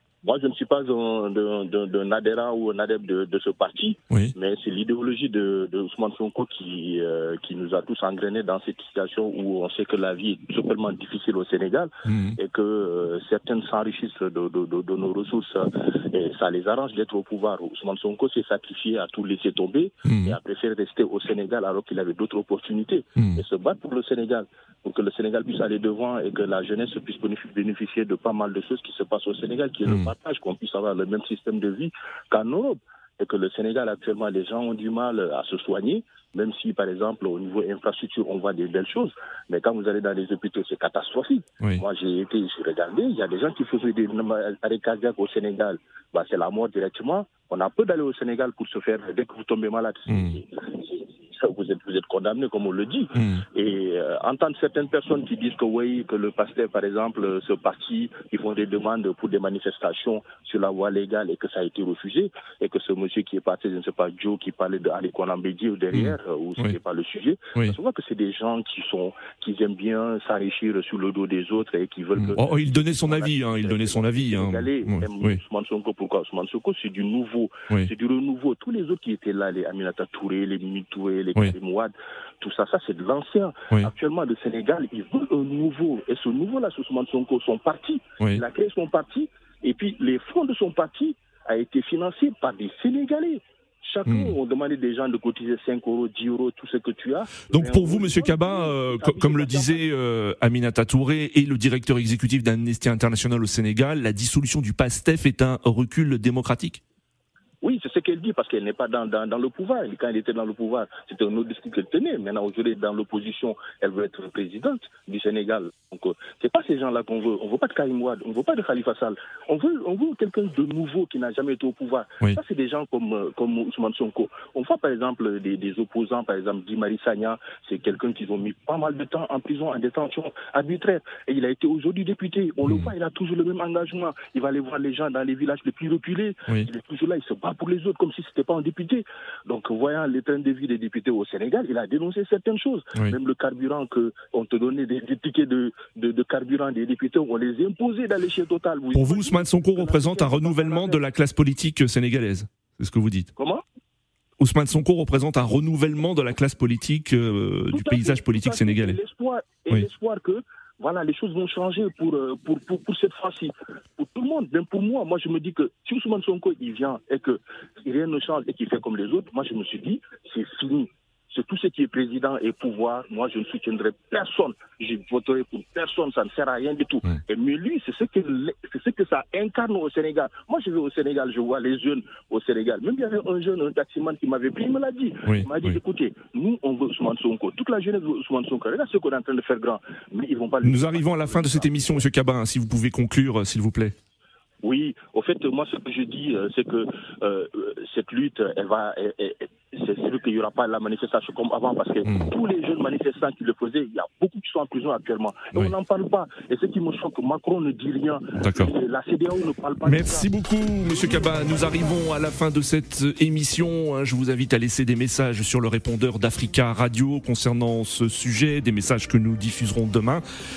moi, je ne suis pas un, adhérent ou un adepte de, de ce parti, oui. mais c'est l'idéologie de, de Ousmane Sonko qui, euh, qui nous a tous engrainés dans cette situation où on sait que la vie est totalement difficile au Sénégal mmh. et que euh, certaines s'enrichissent de, de, de, nos ressources et ça les arrange d'être au pouvoir. Ousmane Sonko s'est sacrifié à tout laisser tomber mmh. et a préféré rester au Sénégal alors qu'il avait d'autres opportunités mmh. et se battre pour le Sénégal, pour que le Sénégal puisse aller devant et que la jeunesse puisse bénéficier de pas mal de choses qui se passent au Sénégal, qui est le qu'on puisse avoir le même système de vie qu'en Europe. Et que le Sénégal, actuellement, les gens ont du mal à se soigner, même si, par exemple, au niveau infrastructure, on voit des belles choses. Mais quand vous allez dans les hôpitaux, c'est catastrophique. Oui. Moi, j'ai été, j'ai regardé, il y a des gens qui faisaient des arrêts cardiaques au Sénégal. Bah, c'est la mort directement. On a peu d'aller au Sénégal pour se faire, dès que vous tombez malade, mmh. vous êtes, vous êtes condamné, comme on le dit. Mmh. Et euh, entendre certaines personnes qui disent que oui, que le pasteur, par exemple, ce parti, ils font des demandes pour des manifestations sur la voie légale et que ça a été refusé, et que ce monsieur qui est parti, je ne sais pas, Joe, qui parlait de Ali Konambedi ou derrière. Où ce n'est oui. pas le sujet, oui. on voit que c'est des gens qui sont, qui aiment bien s'enrichir sur le dos des autres et qui veulent mmh. que... Oh, il donnait son avis, hein, il donnait son avis. Hein. Même oui. Ousmane Sonko, pourquoi Ousmane Sonko, c'est du nouveau, c'est du renouveau. Tous les autres qui étaient là, les Aminata Touré, les Mimi Touré, les. Karim tout ça, ça c'est de l'ancien. Actuellement, le Sénégal, il veut un nouveau. Et ce nouveau-là, c'est Ousmane Sonko, son parti. Il a créé son parti. Et puis, les fonds de son parti a été financés par des Sénégalais. Chacun, Hmm. on demandait des gens de cotiser 5 euros, 10 euros, tout ce que tu as. Donc pour vous, Monsieur Kaba, euh, co- comme le disait euh, Aminata Touré et le directeur exécutif d'Amnesty International au Sénégal, la dissolution du PASTEF est un recul démocratique? Oui, c'est ce qu'elle dit parce qu'elle n'est pas dans, dans, dans le pouvoir. Quand elle était dans le pouvoir, c'était un autre discours qu'elle tenait. Maintenant, aujourd'hui, dans l'opposition, elle veut être présidente du Sénégal. Donc, euh, c'est pas ces gens-là qu'on veut. On veut pas de Karim Wade, on veut pas de Khalifa Sall. On veut, on veut quelqu'un de nouveau qui n'a jamais été au pouvoir. Oui. Ça, c'est des gens comme, euh, comme Ousmane Sonko. On voit, par exemple, des, des opposants, par exemple, Di Sagna, c'est quelqu'un qu'ils ont mis pas mal de temps en prison, en détention arbitraire. Et il a été aujourd'hui député. On le voit, il a toujours le même engagement. Il va aller voir les gens dans les villages les plus reculés. Oui. Il est toujours là, il se bat pour les autres comme si c'était pas un député. Donc, voyant les trains de vie des députés au Sénégal, il a dénoncé certaines choses. Oui. Même le carburant que on te donnait des, des tickets de, de, de carburant des députés, on les imposait d'aller chez Total. Vous Pour vous, Ousmane Sonko représente un renouvellement de la classe politique sénégalaise C'est ce que vous dites Comment? Ousmane Sonko représente un renouvellement de la classe politique euh, du paysage fait, politique sénégalais. Et l'espoir, et Oui. l'espoir que voilà, les choses vont changer pour, euh, pour, pour, pour cette fois-ci. Le monde, même pour moi, moi je me dis que si Ousmane Sonko il vient et que rien ne change et qu'il fait comme les autres, moi je me suis dit, c'est fini. c'est tout ce qui est président et pouvoir. Moi, je ne soutiendrai personne. Je voterai pour personne. Ça ne sert à rien du tout. Et, mais lui, c'est ce, que, c'est ce que ça incarne au Sénégal. Moi, je vais au Sénégal, je vois les jeunes au Sénégal. Même il y avait un jeune, un taximan qui m'avait pris, il me l'a dit. il m'a dit, écoutez, nous, on veut Ousmane Sonko. Toute la jeunesse veut Ousmane Sonko. Regarde ce qu'on est en train de faire grand. Mais ils vont pas Nous arrivons à la fin de cette émission, Monsieur Cabin. Si vous pouvez conclure, s'il vous plaît. Oui, au fait, moi, ce que je dis, euh, c'est que euh, cette lutte, elle va, c'est sûr qu'il n'y aura pas la manifestation comme avant, parce que Hmm. tous les jeunes manifestants qui le faisaient, il y a beaucoup qui sont en prison actuellement. Et on n'en parle pas. Et ce qui me choque, Macron ne dit rien. D'accord. La CDAO ne parle pas. de Merci beaucoup, Monsieur Cabin. Nous arrivons à la fin de cette émission. Je vous invite à laisser des messages sur le répondeur d'Africa Radio concernant ce sujet, des messages que nous diffuserons demain.